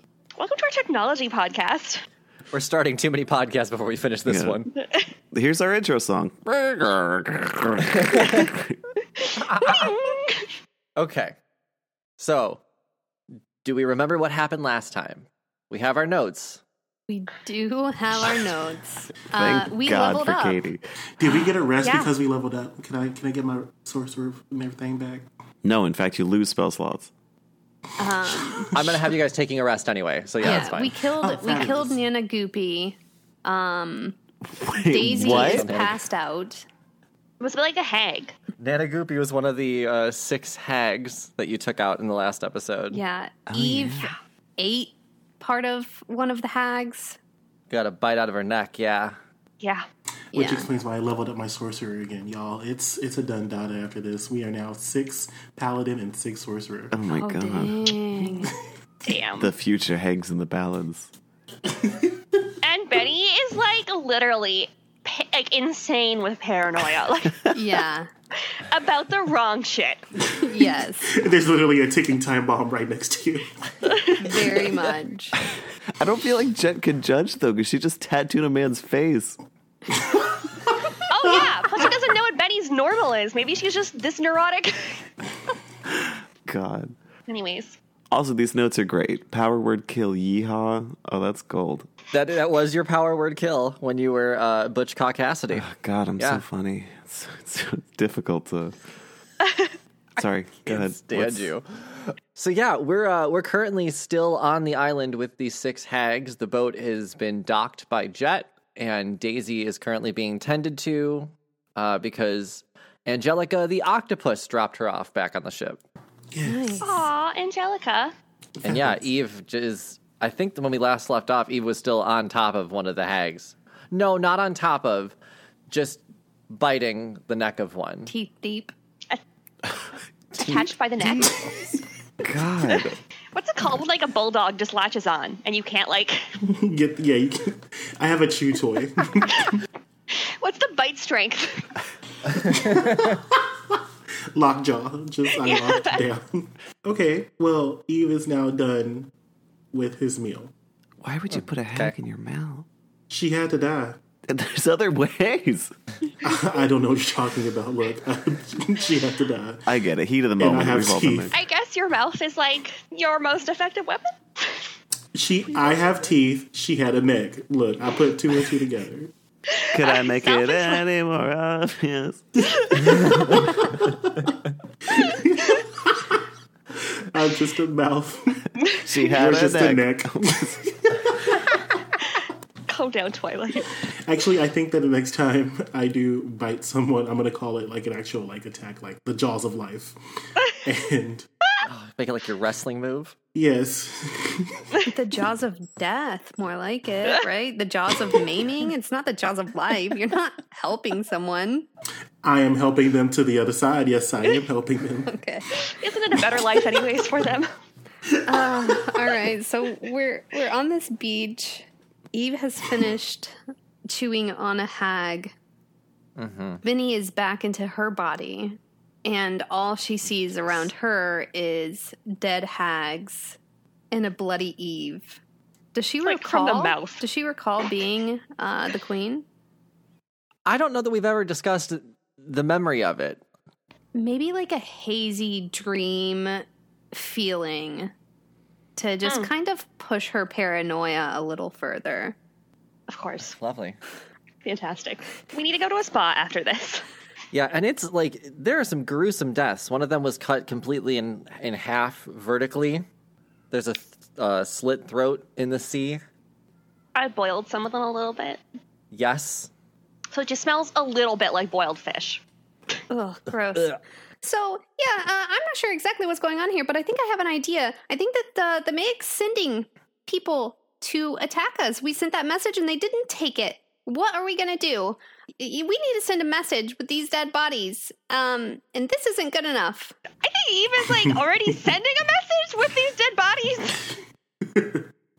Welcome to our technology podcast. We're starting too many podcasts before we finish this Yeah. one. Here's our intro song. Okay. So, do we remember what happened last time? We have our notes. We do have our notes. Thank uh, we God leveled for up. Katie. Did we get a rest Yeah. because we leveled up? Can I can I get my sorcerer and everything back? No, in fact, you lose spell slots. I'm going to have you guys taking a rest anyway. So, yeah, that's Yeah, fine. we killed Oh, we killed fabulous. Nana Goopy. Wait, Daisy what? is passed out. It must be like a hag. Nana Goopy was one of the uh, six hags that you took out in the last episode. Yeah, Oh, Eve ate part of one of the hags. Got a bite out of her neck, yeah. Yeah. Which Yeah. explains why I leveled up my sorcerer again, y'all. It's it's a done data after this. We are now six paladin and six sorcerer. Oh my Oh god. dang! Damn. The future hangs in the balance. and Benny is like literally pa- like insane with paranoia, like yeah. about the wrong shit. Yes. There's literally a ticking time bomb right next to you. Very much. I don't feel like Jet could judge though, because she just tattooed a man's face. Oh yeah. Plus, she doesn't know what Benny's normal is. Maybe she's just this neurotic. God. Anyways, Also, these notes are great. Power word kill, yeehaw. Oh, that's gold. That, that was your power word kill when you were uh, Butch Cock Cassidy. Oh, God, I'm Yeah. so funny. It's, it's so difficult to. Sorry, go ahead. Stand What's- you. So yeah, we're uh, we're currently still on the island with these six hags. The boat has been docked by Jet, and Daisy is currently being tended to uh, because Angelica the octopus dropped her off back on the ship. Nice. aw, Angelica. And yeah, Eve j- is. I think when we last left off, Eve was still on top of one of the hags. No, not on top of, just biting the neck of one. Teeth deep. attached by the neck. God. What's it called when like a bulldog just latches on and you can't like? Get yeah, you can, I have a chew toy. What's the bite strength? Lockjaw. Just I locked down. Okay, well, Eve is now done with his meal. Why would you put a hag in your mouth? She had to die. And there's other ways. I don't know what you're talking about. Look, she had to die. I get it. Heat of the I moment. have We've all done teeth. that. I guess your mouth is like your most effective weapon. She, I have teeth. She had a neck. Look, I put two and two together. Could I make Sounds it like- any more obvious? I'm just a mouth. She You're had just a a neck. neck. Calm down, Twilight. Actually, I think that the next time I do bite someone, I'm gonna call it like an actual like attack, like the jaws of life. And Make it like your wrestling move. yes, The jaws of death, more like it, right? The jaws of maiming. It's not the jaws of life. You're not helping someone. I am helping them to the other side. Yes, I am helping them. Okay. Isn't it a better life anyways for them? All right. So we're we're on this beach. Eve has finished chewing on a hag. Mm-hmm. Vinny is back into her body, and all she sees around her is dead hags and a bloody Eve. Does she Like, recall? from the mouth. Does she recall being uh, the queen? I don't know that we've ever discussed the memory of it. Maybe like a hazy dream feeling to just kind of push her paranoia a little further. Of course. Lovely. Fantastic. We need to go to a spa after this. Yeah, and it's like there are some gruesome deaths. One of them was cut completely in in half vertically. There's a th- uh, slit throat in the sea. I boiled some of them a little bit. Yes. So it just smells a little bit like boiled fish. Ugh, gross. So yeah, uh, I'm not sure exactly what's going on here, but I think I have an idea. I think that the the Mayk's sending people to attack us. We sent that message and they didn't take it. What are we gonna do? Y- We need to send a message with these dead bodies. Um, and this isn't good enough. I think Eve is like already sending a message with these dead bodies. Eve,